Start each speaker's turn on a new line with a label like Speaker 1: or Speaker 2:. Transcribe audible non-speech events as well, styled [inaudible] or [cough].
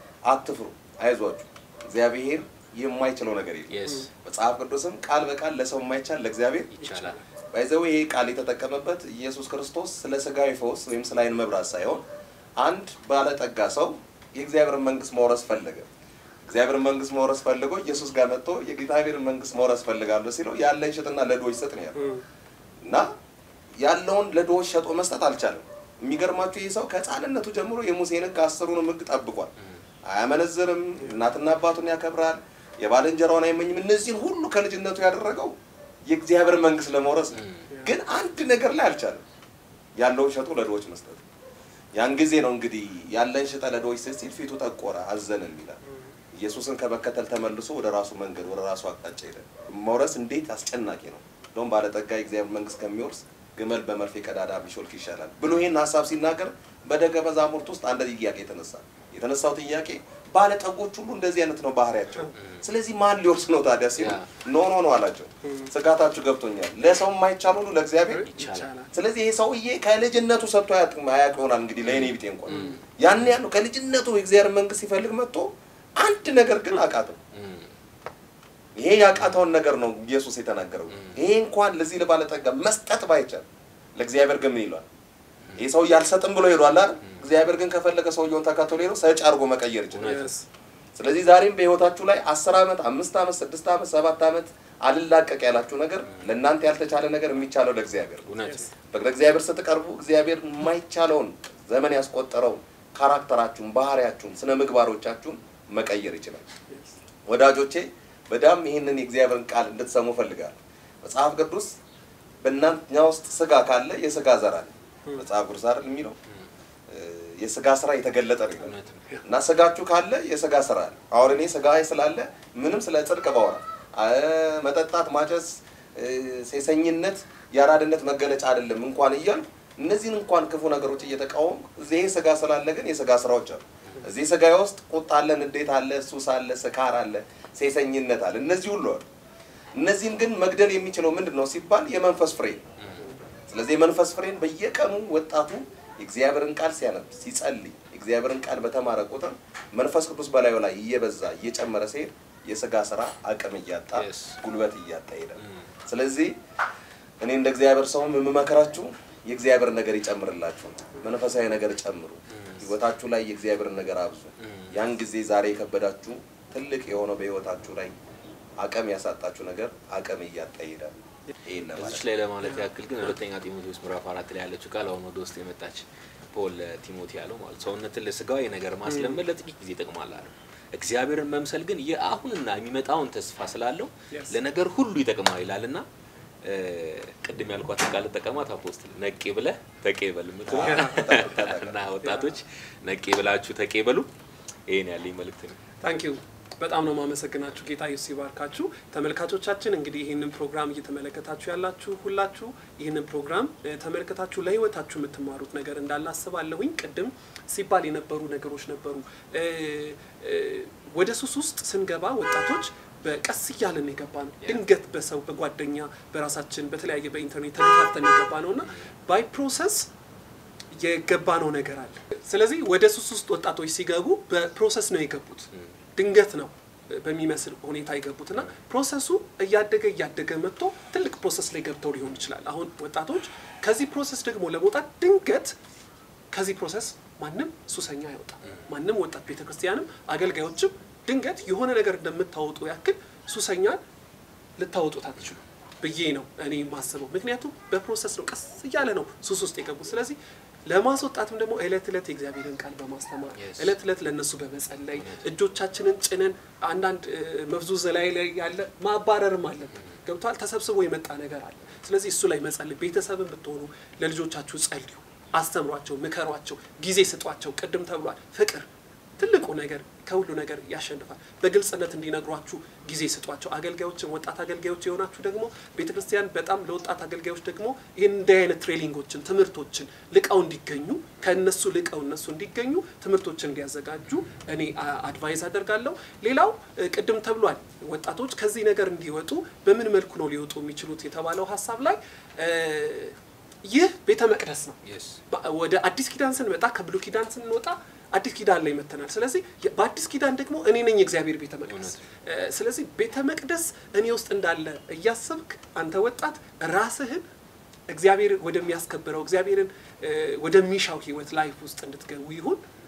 Speaker 1: አትፍሩ፣ አይዟችሁ። እግዚአብሔር የማይችለው ነገር የለም።. መጽሐፍ ቅዱስም ቃል በቃል ለሰው የማይቻል ለእግዚአብሔር
Speaker 2: ይቻላል።
Speaker 1: ባይዘው ይሄ ቃል የተጠቀመበት ኢየሱስ ክርስቶስ ስለ ስጋዊ ፈውስ ወይም ስለ አይን መብራት ሳይሆን አንድ ባለጠጋ ሰው የእግዚአብሔርን መንግስት መውረስ ፈለገ። እግዚአብሔርን መንግስት መውረስ ፈልጎ ኢየሱስ ጋር መጥቶ የእግዚአብሔርን መንግስት መውረስ ፈልጋለሁ ሲለው ያለን ሽጥና ለድሆች ስጥ ነው ያለው እና ያለውን ለድሆች ሸጦ መስጠት አልቻለም። የሚገርማችሁ ይህ ሰው ከህፃንነቱ ጀምሮ የሙሴን ሕግ አስሩንም ሕግ ጠብቋል። አያመነዝርም፣ እናትና አባቱን ያከብራል፣ የባልንጀራውን አይመኝም። እነዚህን ሁሉ ከልጅነቱ ያደረገው የእግዚአብሔር መንግስት ለመውረስ ነው። ግን አንድ ነገር ላይ አልቻለም፣ ያለውን ሸጦ ለድሆች መስጠት። ያን ጊዜ ነው እንግዲህ ያለን ሽጠ ለድሆች ሲል ፊቱ ጠቆረ፣ አዘነም ይላል። ኢየሱስን ከመከተል ተመልሶ ወደ ራሱ መንገድ ወደ ራሱ አቅጣጫ ሄደ። መውረስ እንዴት አስጨናቂ ነው! እንደውም ባለጠጋ የእግዚአብሔር መንግስት ከሚወርስ ግመል በመርፌ ቀዳዳ ቢሾልክ ይሻላል ብሎ ይህን ሀሳብ ሲናገር በደቀ መዛሙርት ውስጥ አንድ ጥያቄ የተነሳ የተነሳው ጥያቄ ባለጠጎች ሁሉ እንደዚህ አይነት ነው ባህሪያቸው፣ ስለዚህ ማን ሊወርስ ነው ታዲያ ሲሉ ኖ ኖ ኖ አላቸው። ስጋታችሁ ገብቶኛል። ለሰው የማይቻል ሁሉ ለእግዚአብሔር
Speaker 2: ይቻላል።
Speaker 1: ስለዚህ ይሄ ሰውዬ ከልጅነቱ ሰጥቶ አያውቅ ይሆናል እንግዲህ ለእኔ ቢጤ እንኳን ያን ያለው ከልጅነቱ የእግዚአብሔር መንግስት ሲፈልግ መጥቶ አንድ ነገር ግን አቃተው። ይሄ ያቃተውን ነገር ነው ኢየሱስ የተናገረው። ይሄ እንኳን ለዚህ ለባለጠጋ መስጠት ባይቻል ለእግዚአብሔር ግን ምን ይሏል? ይህ ሰውዬ አልሰጥም ብሎ ሄዷል አይደል? እግዚአብሔር ግን ከፈለገ ሰውየውን ተከትሎ ሄዶ ሰጭ አድርጎ መቀየር ይችላል።. ስለዚህ ዛሬም በህይወታችሁ ላይ አስር ዓመት አምስት ዓመት ስድስት ዓመት ሰባት ዓመት አልላቀቅ ያላችሁ ነገር ለእናንተ ያልተቻለ ነገር የሚቻለው ለእግዚአብሔር ለእግዚአብሔር ስትቀርቡ እግዚአብሔር የማይቻለውን ዘመን ያስቆጠረውን ካራክተራችሁን፣ ባህሪያችሁን፣ ስነ ምግባሮቻችሁን መቀየር ይችላል።. ወዳጆቼ በጣም ይህንን የእግዚአብሔርን ቃል እንድትሰሙ ፈልጋለሁ። መጽሐፍ ቅዱስ በእናንተ ውስጥ ስጋ ካለ የስጋ ዘር አለ። መጽሐፍ ቅዱስ አይደል የሚለው የስጋ ስራ የተገለጠ ነው እና ስጋችሁ ካለ የስጋ ስራ አለ። አሁን እኔ ስጋ ስላለ ምንም ስለ ጽድቅ ባወራ መጠጣት፣ ማጨስ፣ ሴሰኝነት የአራድነት መገለጫ አይደለም እንኳን እያልኩ እነዚህን እንኳን ክፉ ነገሮች እየተቃወሙ እዚህ ስጋ ስላለ ግን የስጋ ስራዎች አሉ። እዚህ ስጋ ውስጥ ቁጣ አለ፣ ንዴት አለ፣ ሱስ አለ፣ ስካር አለ፣ ሴሰኝነት አለ። እነዚህ ሁሉ አሉ። እነዚህን ግን መግደል የሚችለው ምንድን ነው ሲባል የመንፈስ ፍሬ ስለዚህ የመንፈስ ፍሬን በየቀኑ ወጣቱ የእግዚአብሔርን ቃል ሲያነብ ሲጸልይ የእግዚአብሔርን ቃል በተማረ ቁጥር መንፈስ ቅዱስ በላዩ ላይ እየበዛ እየጨመረ ሲሄድ የስጋ ስራ አቅም እያጣ. ጉልበት እያጣ ይሄዳል።
Speaker 2: እም፣
Speaker 1: ስለዚህ እኔ እንደ እግዚአብሔር ሰውም የምመክራችሁ የእግዚአብሔር ነገር ይጨምርላችሁ፣ መንፈሳዊ ነገር ጨምሩ፣ ህይወታችሁ ላይ የእግዚአብሔርን ነገር አብዙ። ያን ጊዜ ዛሬ የከበዳችሁ ትልቅ የሆነው በህይወታችሁ ላይ አቅም ያሳጣችሁ ነገር አቅም እያጣ ይሄዳል።
Speaker 2: እዚች ላይ ለማለት ያክል ግን ሁለተኛ ጢሞቴዎስ ምዕራፍ አራት ላይ ያለችው ቃል አሁን ወደ ውስጥ የመጣች ፖል ለቲሞቴ ያለው ማለት ሰውነትን ለስጋዊ ነገር ማስለመድ ለጥቂት ጊዜ ይጠቅማል አለ። እግዚአብሔርን መምሰል ግን የአሁንና የሚመጣውን ተስፋ ስላለው. ለነገር ሁሉ ይጠቅማል ይላል እና እ፣ ቅድም ያልኳትን ቃል ጠቀማት አፖስትል ነቄ ብለህ ተቄ በል የምትለው እና [laughs] ወጣቶች ነቄ ብላችሁ ተቄ በሉ። ይሄን ያለኝ መልእክት ነው።
Speaker 3: ታንኪዩ በጣም ነው ማመሰግናችሁ። ጌታ ኢየሱስ ይባርካችሁ። ተመልካቾቻችን እንግዲህ ይህንን ፕሮግራም እየተመለከታችሁ ያላችሁ ሁላችሁ ይህንን ፕሮግራም ተመልከታችሁ ለህይወታችሁ የምትማሩት ነገር እንዳለ አስባለሁኝ። ቅድም ሲባል የነበሩ ነገሮች ነበሩ። ወደ ሱስ ውስጥ ስንገባ ወጣቶች በቀስ እያለን የገባ ነው። ድንገት በሰው በጓደኛ በራሳችን በተለያየ በኢንተርኔት ተገፋፍተን የገባ ነው እና ባይ ፕሮሰስ የገባነው ነገር አለ። ስለዚህ ወደ ሱስ ውስጥ ወጣቶች ሲገቡ በፕሮሰስ ነው የገቡት። ድንገት ነው በሚመስል ሁኔታ የገቡት እና ፕሮሰሱ እያደገ እያደገ መጥቶ ትልቅ ፕሮሰስ ላይ ገብተው ሊሆን ይችላል። አሁን ወጣቶች ከዚህ ፕሮሰስ ደግሞ ለመውጣት ድንገት ከዚህ ፕሮሰስ ማንም ሱሰኛ አይወጣም። ማንም ወጣት ቤተክርስቲያንም አገልጋዮችም ድንገት የሆነ ነገር እንደምታወጡ ያክል ሱሰኛን ልታወጡት አትችሉ ብዬ ነው እኔ የማስበው። ምክንያቱም በፕሮሰስ ነው፣ ቀስ እያለ ነው ሱስ ውስጥ የገቡት። ስለዚህ ለማስወጣትም ደግሞ እለት እለት የእግዚአብሔርን ቃል በማስተማር. እለት እለት ለእነሱ በመጸለይ እጆቻችንን ጭነን አንዳንድ እ፣ መፍዙዝ ላይ ላይ ያለ ማባረርም አለብን። ገብቷል። ተሰብስቦ የመጣ ነገር አለ። ስለዚህ እሱ ላይ መጸለይ፣ ቤተሰብን ብትሆኑ ለልጆቻችሁ ጸልዩ፣ አስተምሯቸው፣ ምከሯቸው፣ ጊዜ ስጧቸው። ቅድም ተብሏል ፍቅር ትልቁ ነገር ከሁሉ ነገር ያሸንፋል። በግልጽነት እንዲነግሯችሁ ጊዜ ስጧቸው። አገልጋዮችን፣ ወጣት አገልጋዮች የሆናችሁ ደግሞ ቤተ ክርስቲያን በጣም ለወጣት አገልጋዮች ደግሞ ይህን እንዲህ አይነት ትሬኒንጎችን፣ ትምህርቶችን ልቀው እንዲገኙ ከእነሱ ልቀው እነሱ እንዲገኙ ትምህርቶችን እንዲያዘጋጁ እኔ አድቫይዝ አደርጋለሁ። ሌላው ቅድም ተብሏል፣ ወጣቶች ከዚህ ነገር እንዲወጡ በምን መልኩ ነው ሊወጡ የሚችሉት የተባለው ሀሳብ ላይ ይህ ቤተ መቅደስ ነው። ወደ አዲስ ኪዳን ስንመጣ ከብሉይ ኪዳን ስንወጣ አዲስ ኪዳን ላይ መተናል። ስለዚህ በአዲስ ኪዳን ደግሞ እኔ ነኝ የእግዚአብሔር ቤተ መቅደስ። ስለዚህ ቤተ መቅደስ እኔ ውስጥ እንዳለ እያሰብክ አንተ ወጣት ራስህን እግዚአብሔር ወደሚያስከብረው እግዚአብሔርን ወደሚሻው ህይወት ላይፍ ውስጥ እንድትገቡ ይሁን።